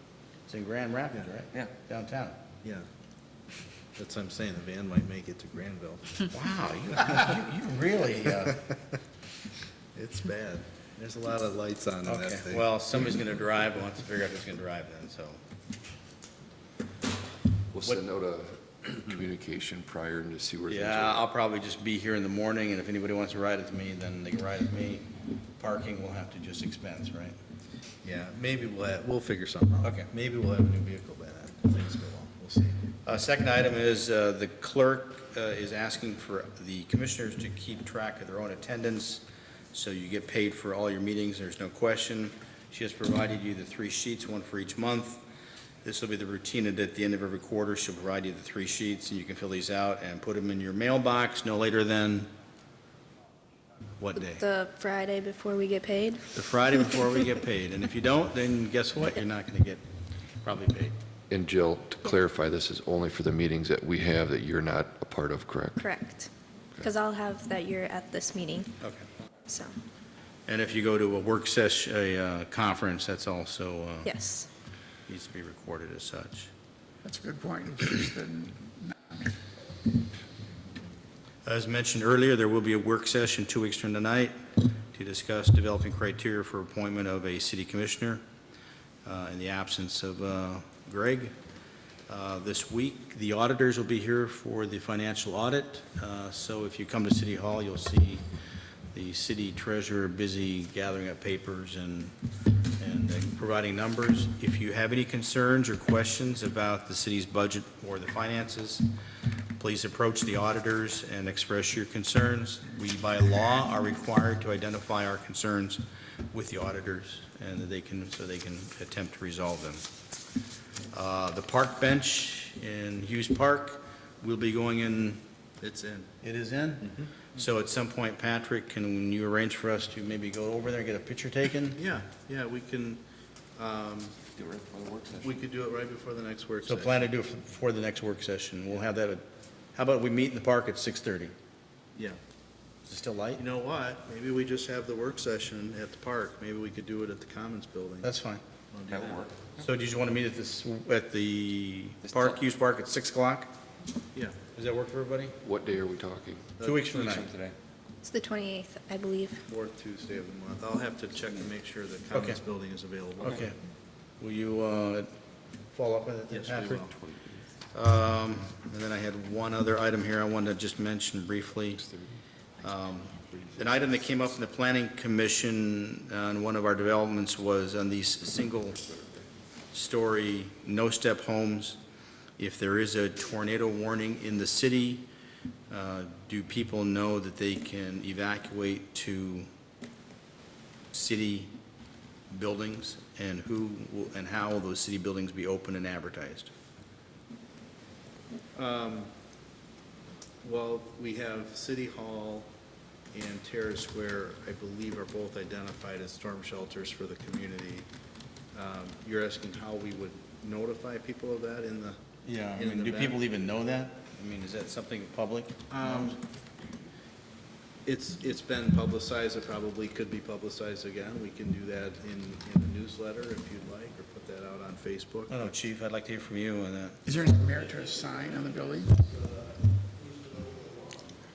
It's in Grand Rapids, right? Yeah. Downtown. Yeah. That's what I'm saying, the van might make it to Granville. Wow, you, you you really, uh, It's bad. There's a lot of lights on in that okay. thing. Well, somebody's gonna drive, we'll have to figure out who's gonna drive then, so. We'll send out a communication prior and to see where things Yeah, are. I'll probably just be here in the morning, and if anybody wants to ride with me, then they can ride with me. Parking will have to just expense, right? Yeah, maybe we'll, ha- we'll figure something out. Okay. Maybe we'll have a new vehicle by then, things go well, we'll see. Uh, Second item is uh, the clerk uh, is asking for the commissioners to keep track of their own attendance, so you get paid for all your meetings, there's no question. She has provided you the three sheets, one for each month. This will be the routine, and at the end of every quarter, she'll provide you the three sheets, and you can fill these out and put them in your mailbox no later than, what day? The Friday before we get paid? The Friday before we get paid, and if you don't, then guess what? You're not going to get probably paid. And Jill, to clarify, this is only for the meetings that we have that you're not a part of, correct? Correct. Because I'll have that you're at this meeting, Okay. so, And if you go to a work session, a uh, conference, that's also, uh, yes. needs to be recorded as such. That's a good point. It's just that As mentioned earlier, there will be a work session two weeks from tonight to discuss developing criteria for appointment of a city commissioner uh, in the absence of uh, Greg. Uh, This week, the auditors will be here for the financial audit, Uh, so if you come to City Hall, you'll see the city treasurer busy gathering up papers and, and uh, providing numbers. If you have any concerns or questions about the city's budget or the finances, please approach the auditors and express your concerns. We, by law, are required to identify our concerns with the auditors, and that they can, so they can attempt to resolve them. Uh, The park bench in Hughes Park will be going in, It's in. it is in? So at some point, Patrick, can you arrange for us to maybe go over there and get a picture taken? Yeah, yeah, we can, um, we could do it right before the next work So session. plan to do it before the next work session. We'll have that, at- how about we meet in the park at 6:30? Yeah. Is it still light? You know what? Maybe we just have the work session at the park. Maybe we could do it at the Commons Building. That's fine. Wanna do That'll work. So do you just want to meet at this, at the This park, time. Hughes Park at 6 o'clock? Yeah. Does that work for everybody? What day are we talking? Uh, Two weeks from tonight. today. Mm-hmm. It's the 28th, I believe. Fourth Tuesday of the month. I'll have to check and make sure the Commons Okay. Building is available. Okay. Will you uh, follow up with it, Yes, we Patrick? will. Um, And then I had one other item here I wanted to just mention briefly. Um, An item that came up in the planning commission on one of our developments was on these single-story, no-step homes. If there is a tornado warning in the city, uh, do people know that they can evacuate to city buildings? And who, will- and how will those city buildings be open and advertised? Um, Well, we have City Hall and Terrace Square, I believe, are both identified as storm shelters for the community. Um, You're asking how we would notify people of that in the, Yeah, I in mean, the do back. people even know that? I mean, is that something public? Um, It's, it's been publicized, it probably could be publicized again. We can do that in, in the newsletter if you'd like, or put that out on Facebook. I don't know, chief, I'd like to hear from you on that. Is there any merit to a sign on the building?